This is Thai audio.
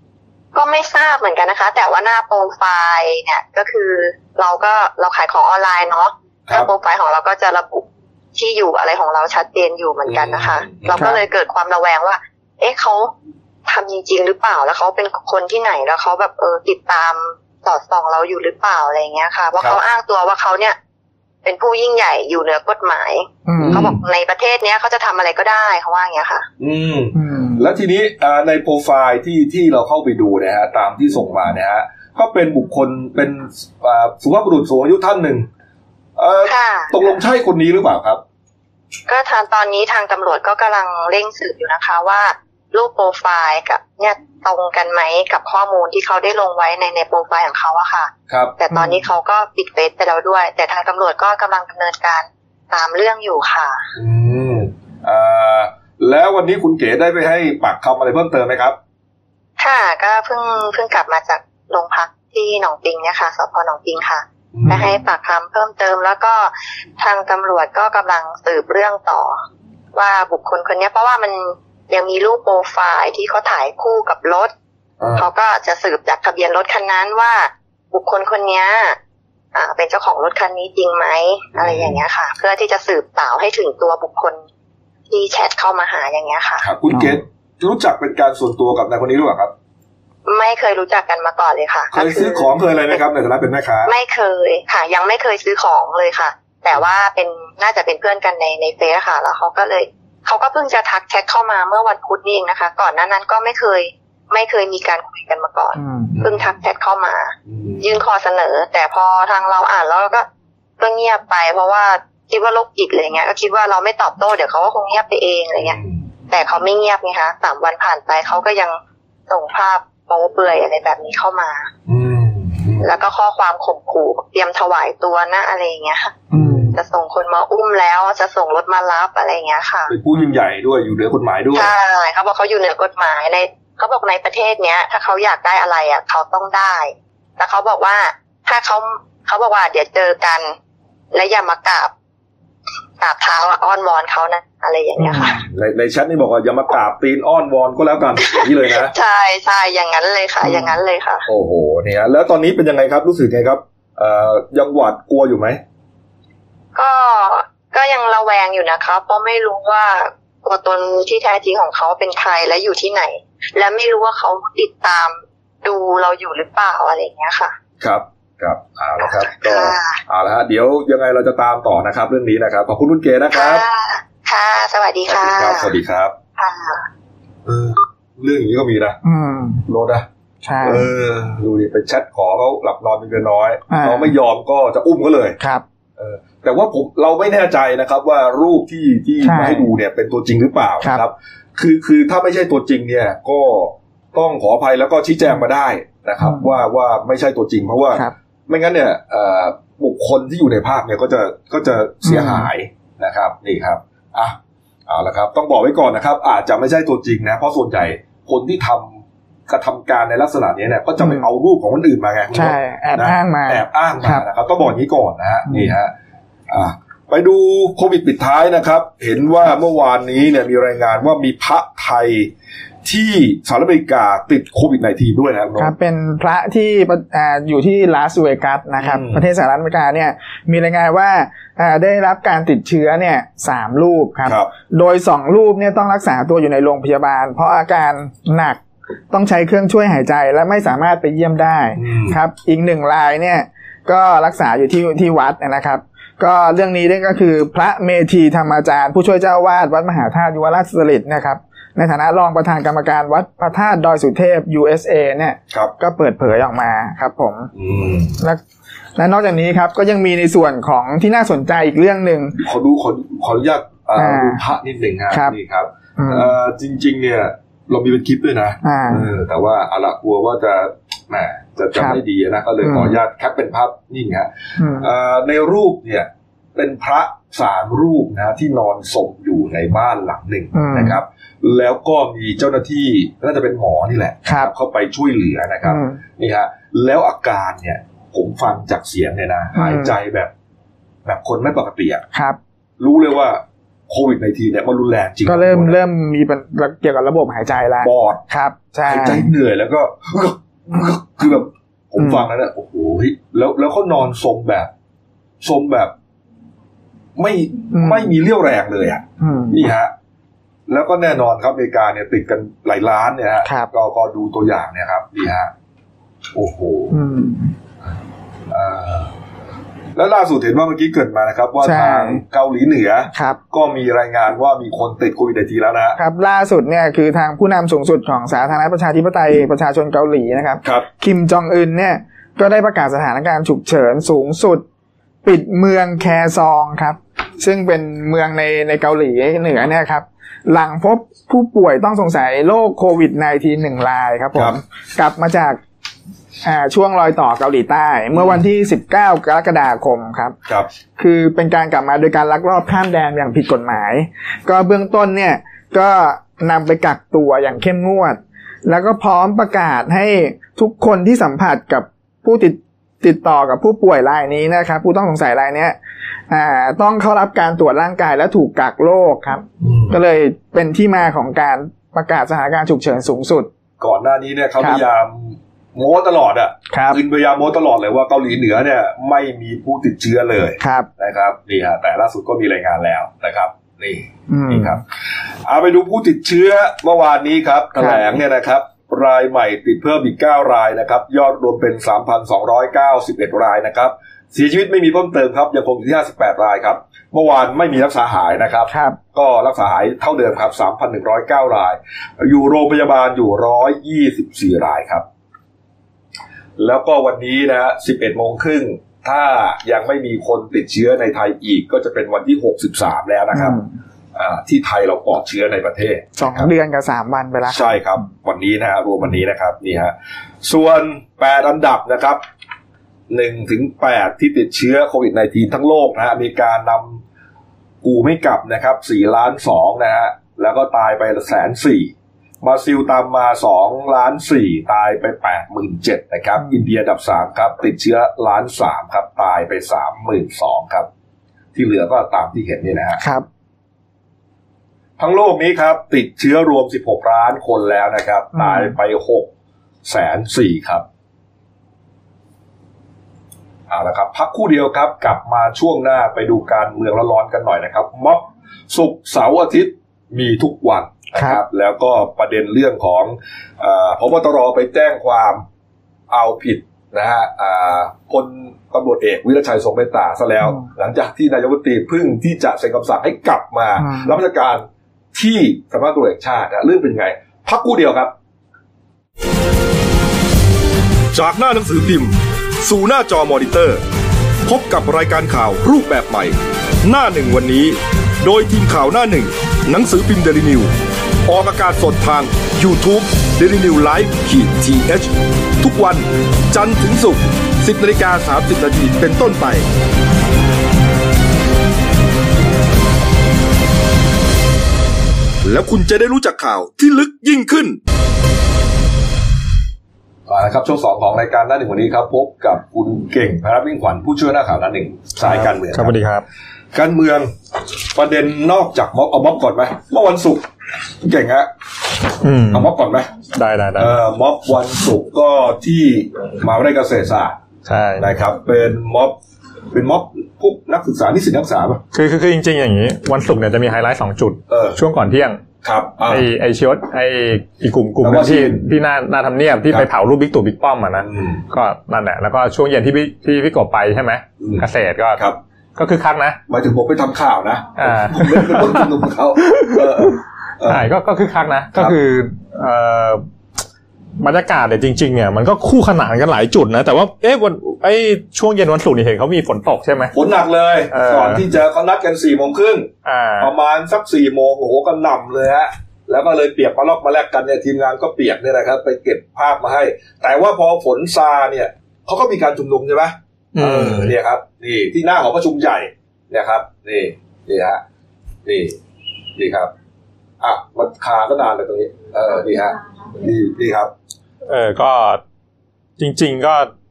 ก็ไม่ทราบเหมือนกันนะคะ แต่ว่าหน้าโปรไฟล์เนี่ยก็คือเราก็เราขายของออนไลน์เนาะห ครั น้า บ โปรไฟล์ของเราก็จะระบุที่อยู่อะไรของเราชัดเจนอยู่เหมือนกันนะคะ อืม เรา ครั ก็ บ เลยเกิดความระแวงว่า เอ๊ะเขาทำจริงๆหรือเปล่าแล้วเขาเป็นคนที่ไหนแล้วเขาแบบเออติดตามสอดส่องเราอยู่หรือเปล่าอะไรอย่างเงี้ยค่ะเพราะเขาอ้างตัวว่าเขาเนี่ย เป็นผู้ยิ่งใหญ่อยู่เหนือกฎหมาย อืม เขาบอกในประเทศเนี้ยเขาจะทำอะไรก็ได้เขาว่าอย่างเงี้ยค่ะ อืม อืม และทีนี้อ่าในโปรไฟล์ที่ที่เราเข้าไปดูเนะฮะตามที่ส่งมาเนี่ยฮะก็เป็นบุคคลเป็นอ่าสุภาพบุรุษสูงอายุท่านหนึ่งเอ่อ ค่ะ ตกลงใช่คนนี้หรือเปล่าครับ ก็ทางตอนนี้ทางตำรวจก็กำลังเร่งสืบอยู่นะคะว่ารูปโปรไฟล์กับเนี่ยตรงกันไหมกับข้อมูลที่เขาได้ลงไว้ในในโปรไฟล์ของเขาอะค่ะ ครับ แต่ตอนนี้ อืม เขาก็ปิดเฟซไปแล้วด้วย แต่ทางตำรวจก็กำลังดำเนินการตามเรื่องอยู่ค่ะ อืมอ่าแล้ววันนี้คุณเก๋ได้ไปให้ปากคำอะไรเพิ่มเติมไหมครับ ค่ะ ก็เพิ่งเพิ่งกลับมาจากโรงพักที่หนองปิงเนี่ยค่ะสพหนองปิงค่ะได้ให้ปากคำเพิ่มเติม แล้วก็ทางตำรวจก็กำลังสืบเรื่องต่อ ว่าบุคคลคนเนี้ยเพราะว่ามันยังมีรูปโปรไฟล์ที่เขาถ่ายคู่กับรถ เขาก็จะสืบจากทะเบียนรถคันนั้นว่า บุคคลคนเนี้ยอ่า เป็นเจ้าของรถคันนี้จริงไหมอะไรอย่างเงี้ยค่ะ เพื่อที่จะสืบสาวให้ถึงตัวบุคคลที่แชทเข้ามาหาอย่างเงี้ยค่ะ ครับคุณเกศรู้จักเป็นการส่วนตัวกับนายคนนี้หรือเปล่าครับ ไม่เคยรู้จักกันมาก่อนเลยค่ะ เคยซื้อของเคยอะไรไหมครับในฐานะเป็นแม่ค้า ไม่เคยค่ะ ยังไม่เคยซื้อของเลยค่ะ แต่ว่าเป็นน่าจะเป็นเพื่อนกันในในเฟซค่ะ แล้วเขาก็เลยเขาก็เพิ่งจะทักแชทเข้ามาเมื่อวันพุธนี่เองนะคะ ก่อนหน้านั้นก็ไม่เคย ไม่เคยมีการคุยกันมาก่อน อืม เพิ่งทักแชทเข้ามา ยื่นข้อเสนอ แต่พอทางเราอ่านแล้วก็ก็เงียบไป เพราะว่าคิดว่าโรคจิตอะไรเงี้ยก็คิดว่าเราไม่ตอบโต้เดี๋ยวเขาก็คงเงียบไปเองอะไรเงี้ย แต่เขาไม่เงียบไงคะสามวันผ่านไปเขาก็ยังส่งภาพโป๊เปลือยอะไรแบบนี้เข้ามา อืมอืม แล้วก็ข้อความข่มขู่เตรียมถวายตัวนะอะไรเงี้ย อืม จะส่งคนมาอุ้มแล้วจะส่งรถมารับอะไรเงี้ยค่ะ เป็นผู้ยิ่งใหญ่ด้วยอยู่เหนือกฎหมายด้วย ใช่เขาบอกเขาอยู่เหนือกฎหมายในเขาบอกในประเทศเนี้ย ถ้าเขาอยากได้อะไรอ่ะเขาต้องได้ แล้วเขาบอกว่าถ้าเขาเขาบอกว่าเดี๋ยวเจอกัน และอย่ามากราบกราบเท้าอะอ้อนวอนเขานะอะไรอย่างเงี้ยค่ะ ในในแชทนี่บอกว่าอย่ามากราบตีนอ้อนวอนก็แล้วกันอย่างนี่เลยนะ ใช่ใช่อย่างนั้นเลยค่ะ อืม อย่างนั้นเลยค่ะ โอ้โหเนี่ยแล้วตอนนี้เป็นยังไงครับรู้สึกไงครับเอ่อยังหวาดกลัวอยู่ไหม ก็ก็ยังระแวงอยู่นะคะเพราะไม่รู้ว่าตัวตนที่แท้จริงของเขาเป็นใครและอยู่ที่ไหน และไม่รู้ว่าเขาติดตามดูเราอยู่หรือเปล่าอะไรอย่างเงี้ยค่ะ ครับครับเอาละครับก็ ค่ะ เอาละฮะเดี๋ยวยังไงเราจะตามต่อนะครับ เรื่องนี้นะครับขอบคุณคุณเกนะค ค่ะ รับ ค่ะ สวัสดีค่ะ ครับสวัสดีครับ ค่ะ เออเรื่องอย่างนี้ก็มีนะ อืม โรดนะ ใช่ เออดูดิไปแชทขอเขาหลับนอนเป็นเดือนน้อย อ่า เขาไม่ยอมก็จะอุ้มก็เลย ครับ แต่ว่าผมเราไม่แน่ใจนะครับว่ารูปที่ที่ ใช่ มาให้ดูเนี่ยเป็นตัวจริงหรือเปล่า ครับ นะครับ คือคือถ้าไม่ใช่ตัวจริงเนี่ยก็ต้องขออภัยแล้วก็ชี้แจงมาได้นะครับ ว่าว่าไม่ใช่ตัวจริงเพราะว่า ครับ ไม่งั้นเนี่ยเอ่อบุคคลที่อยู่ในภาพเนี่ยก็จะก็จะเสียหายนะครับนี่ครับอ่ะเอาละครับ ต้องบอกไว้ก่อนนะครับ อาจจะไม่ใช่ตัวจริงนะเพราะส่วนใหญ่คนที่ทำกระทำการในลักษณะเนี้ยเนี่ยก็จะไป อืม เอารูปของคนอื่นมาไงคุณ ใช่ ผู้ชม แอบอ้างมา แอบอ้าง ครั มา บ นะครับต้องบอกอย่างนี้ก่อนนะฮะ อืม นี่ฮะอ่ะไปดูโควิดปิดท้ายนะครับ เห็นว่าเมื่อวานนี้เนี่ยมีรายงานว่ามีพระไทย ที่สหรัฐอเมริกาติดโควิด -19 ด้วยนะครับ ครับเป็นพระที่ประอ่าอยู่ที่ลาสเวกัสนะครับ อืม ประเทศสหรัฐอเมริกาเนี่ยมีรายงานว่าอ่าได้รับการติดเชื้อเนี่ยสามรูปครับ ครับ โดยสองรูปเนี่ยต้องรักษาตัวอยู่ในโรงพยาบาล เพราะอาการหนักต้องใช้เครื่องช่วยหายใจและไม่สามารถไปเยี่ยมได้ครับ อีกหนึ่งรายเนี่ยก็รักษาอยู่ที่ที่วัดนะครับ ก็เรื่องนี้เนี่ยก็คือพระเมธีธรรมอาจารย์ ผู้ช่วยเจ้าวาดวัดมหาธาตุยุวราชสฤษดิ์นะครับ ในฐานะรองประธานกรรมการวัดพระธาตุดอยสุเทพ USA เนี่ย ครับ ก็เปิดเผยออกมาครับผม อืม และและนอกจากนี้ครับก็ยังมีในส่วนของที่น่าสนใจอีกเรื่องหนึ่ง ขอดูขอขออนุญาตเอ่อ อ่า ดูพระนิดหนึ่งฮะ ครับ นี่ครับ อืม เอ่อจริง ๆ เนี่ยเรามีเป็นคลิปด้วยนะ อ่า เออแต่ว่าเอาละกลัวว่าจะแหมจะจะ ครับ ไม่ดีนะก็เลยขออ ม นุญาตแคปเป็นภาพนิ่งฮะ อืม เอ่อในรูปเนี่ยเป็นพระสามรูปนะที่นอนศพอยู่ในบ้านหลังหนึ่ง อืม นะครับ แล้วก็มีเจ้าหน้าที่น่าจะเป็นหมอนี่แหละ ครับ เข้าไปช่วยเหลือนะครับ อืม นี่ฮะแล้วอาการเนี่ย ผมฟังจากเสียงเนี่ยนะ อืม หายใจแบบ แบบคนไม่ปกติอะ ครับ รู้เลยว่าโควิดในทีเนี่ยมันรุนแรงจริง ก็เริ่ม นะ เริ่มมีปัญหาเกี่ยวกับระบบหายใจแล้ว ปอด ครับใช่ หายใจเหนื่อยแล้วก็ คือแบบผม อืม ฟังแล้วเนี่ยโอ้โหเฮ้ยแล้วแล้วเขานอนทรงแบบทรงแบบ ไม่ไม่มีเรี่ยวแรงเลยอ่ะ อืม นี่ฮะ แล้วก็แน่นอนครับอเมริกาเนี่ยติดกันหลายล้านเนี่ยฮะ ครับ ก็ก็ดูตัวอย่างเนี่ยครับนี่ฮะโอ้โห อืม อ่าแล้วล่าสุดเห็นว่าเมื่อกี้เกริดมานะครับ ว่า ใช่ ทางเกาหลีเหนือ ครับ ก็มีรายงานว่ามีคนติดโควิดในทีแล้วนะฮะ ครับล่าสุดเนี่ยคือทางผู้นำสูงสุดของสาธารณรัฐประชาธิปไตยประชาชนเกาหลีนะครับ ครับ คิมจองอึนเนี่ยก็ได้ประกาศสถานการณ์ฉุกเฉินสูงสุด ปิดเมืองแคซองครับ ซึ่งเป็นเมืองในในเกาหลีเหนือเนี่ยครับ หลังพบผู้ป่วยต้องสงสัยโรคโควิด -19 หนึ่งรายครับผมกลับมาจากอ่าช่วงรอยต่อเกาหลีใต้ เมื่อวันที่ 19 กรกฎาคมครับ ครับ คือเป็นการกลับมาโดยการลักลอบข้ามแดนอย่างผิดกฎหมาย ก็เบื้องต้นเนี่ยก็นำไปกักตัวอย่างเข้มงวด แล้วก็พร้อมประกาศให้ทุกคนที่สัมผัสกับผู้ติดติดต่อกับผู้ป่วยรายนี้นะครับ ผู้ต้องสงสัยรายเนี้ยอ่าต้องเข้ารับการตรวจร่างกายและถูกกักโรคครับ ก็เลยเป็นที่มาของการประกาศสถานการณ์ฉุกเฉินสูงสุด ก่อนหน้านี้เนี่ยเขา ครั พ บ ยายามโม้ตลอดอ่ะ ครับ อินพยายามโม้ตลอดเลยว่าเกาหลีเหนือเนี่ย ไม่มีผู้ติดเชื้อเลย ครับ นะครับนี่ฮะแต่ล่าสุดก็มีรายงานแล้วนะครับ นี่ อืม นี่ครับเอาไปดูผู้ติดเชื้อเมื่อวานนี้ครับแถลงเนี่ยนะครับ รายใหม่ติดเพิ่มอีก 9 รายนะครับ ยอดรวมเป็น 3,291 รายนะครับเสียชีวิตไม่มีเพิ่มเติมครับ ยังคงอยู่ที่ 58 รายครับ เมื่อวานไม่มีรักษาหายนะครับ ครับ ก็รักษาหายเท่าเดิมครับ 3,109 ราย อยู่โรงพยาบาลอยู่ 124 รายครับ แล้วก็วันนี้นะฮะ11โมงครึ่ง ถ้ายังไม่มีคนติดเชื้อในไทยอีกก็จะเป็นวันที่ 63 แล้วนะครับ อืม อ่าที่ไทยเราปลอดเชื้อในประเทศ สองเดือนกับสามวันไปแล้ว ใช่ครับ วันนี้นะฮะรวมวันนี้นะครับนี่ฮะส่วนแปดอันดับนะครับหนึ่งถึงแปดที่ติดเชื้อโควิด -19 ทั้งโลกนะฮะอเมีการนำกูไม่กลับนะครับสี่ล้านสองนะฮะแล้วก็ตายไปแสนสี่บราซิลตามมาสองล้านสี่ตายไปแปดหมื่นเจ็ดนะครับ อินเดียอันดับสามครับ ติดเชื้อล้านสามครับ ตายไปสามหมื่นสองครับ ที่เหลือก็ตามที่เห็นเนี่ยนะฮะ ครับ ทั้งโลกนี้ครับ ติดเชื้อรวม 16 ล้านคนแล้วนะครับ อืม ตายไป6แสนสี่ครับเอาละครับ พักครู่เดียวครับ กลับมาช่วงหน้าไปดูการเมืองร้อนๆกันหน่อยนะครับ ม็อบสุกร์เสาร์อาทิตย์มีทุกวันนะครับ แล้วก็ประเด็นเรื่องของเออพบตรไปแจ้งความเอาผิดนะฮะเอ่อพลตำรวจเอกวิรชัยทรงเมตตาซะแล้ว อืม หลังจากที่นายกรัฐมนตรีเพึ่งที่จะเซ็นคำสั่งให้กลับมา อืม รับราชการที่สำนักงานตำรวจแห่งชาตินะเรื่องเป็นไง พักกู้เดียวครับ จากหน้าหนังสือพิมพ์ สู่หน้าจอมอนิเตอร์ พบกับรายการข่าวรูปแบบใหม่ หน้าหนึ่งวันนี้ โดยทีมข่าวหน้าหนึ่ง หนังสือพิมพ์เดลิวิวออกอากาศสดทาง y o u t u เดลิวิวไลฟ์ขีดทีเทุกวันจันทร์ถึงศุกร์10นาฬิกา30นาทีเป็นต้นไป แล้วคุณจะได้รู้จักข่าวที่ลึกยิ่งขึ้นมาแล้วครับช่วงสองของรายการหน้าหนึ่งวันนี้ครับ พบกับคุณเก่งพระรัตน์วิ่งขวัญผู้ช่วยหน้าข่าวหน้าหนึ่งสายการเมือง ครับสวัสดีครับ การเมืองประเด็นนอกจากม็อบเอาม็อบก่อนไหมเมื่อวันศุกร์ เก่งฮะ อืม เอาม็อบก่อนไหม ได้ได้ได้ เอ่อม็อบวันศุกร์ก็ที่มหาวิทยาลัยเกษตรศาสตร์ ใช่ นะครับ เป็นม็อบเป็นม็อบพวกนักศึกษานิสิตนักศึกษาป่ะ คือคือคือจริงๆอย่างนี้ วันศุกร์เนี่ยจะมีไฮไลท์สองจุด เออ ช่วงก่อนเที่ยง ครับอ่า ไอไอเชียวไออีกกลุ่มกลุ่ม แล้ว ห ก็ นึ่งที่ ที่ ที่หน้าหน้าทำเนียบคที่รับ ไปเผารูปบิ๊กตู่บิ๊กป้อมอ่ะนะ อืม ก็นั่นแหละแล้วก็ช่วงเย็นที่พี่ที่พี่กบไปใช่ไหม อืม เกษตรก็ ครับ ก็คือคักนะ หมายถึงผมไปทำข่าวนะ อ่า ผมไม่เป็นคนชุมนุมเขาเออเออเออ ใช่ก็ก็คือคักนะ ก็คือเอ่อบรรยากาศเนี่ยจริง ๆ เนี่ยมันก็คู่ขนานกันหลายจุดนะ แต่ว่าเอ๊ะวันไอช่วงเย็นวันศุกร์เนี่ยเห็นเขามีฝนตกใช่ไหม ฝนหนักเลย เออ ก่อนที่จะเขานัดกันสี่โมงครึ่ง อ่า ประมาณสักสี่โมงโอ้โหก็หนำเลยฮะแล้วก็เลยเปียกมาลอกมาแลกกันเนี่ยทีมงานก็เปียกเนี่ยนะครับ ไปเก็บภาพมาให้ แต่ว่าพอฝนซาเนี่ยเขาก็มีการชุมนุมใช่ไหม อื เอ ม อเนี่ยครับ นี่ที่หน้าหอประชุมใหญ่เนะครับนี่นี่ฮะนี่นี่ครับอ่ะมันคาก็นานเลยตรงนี้ เออนี่ฮะนี่นี่ครับ เออก็จริง ๆ ก็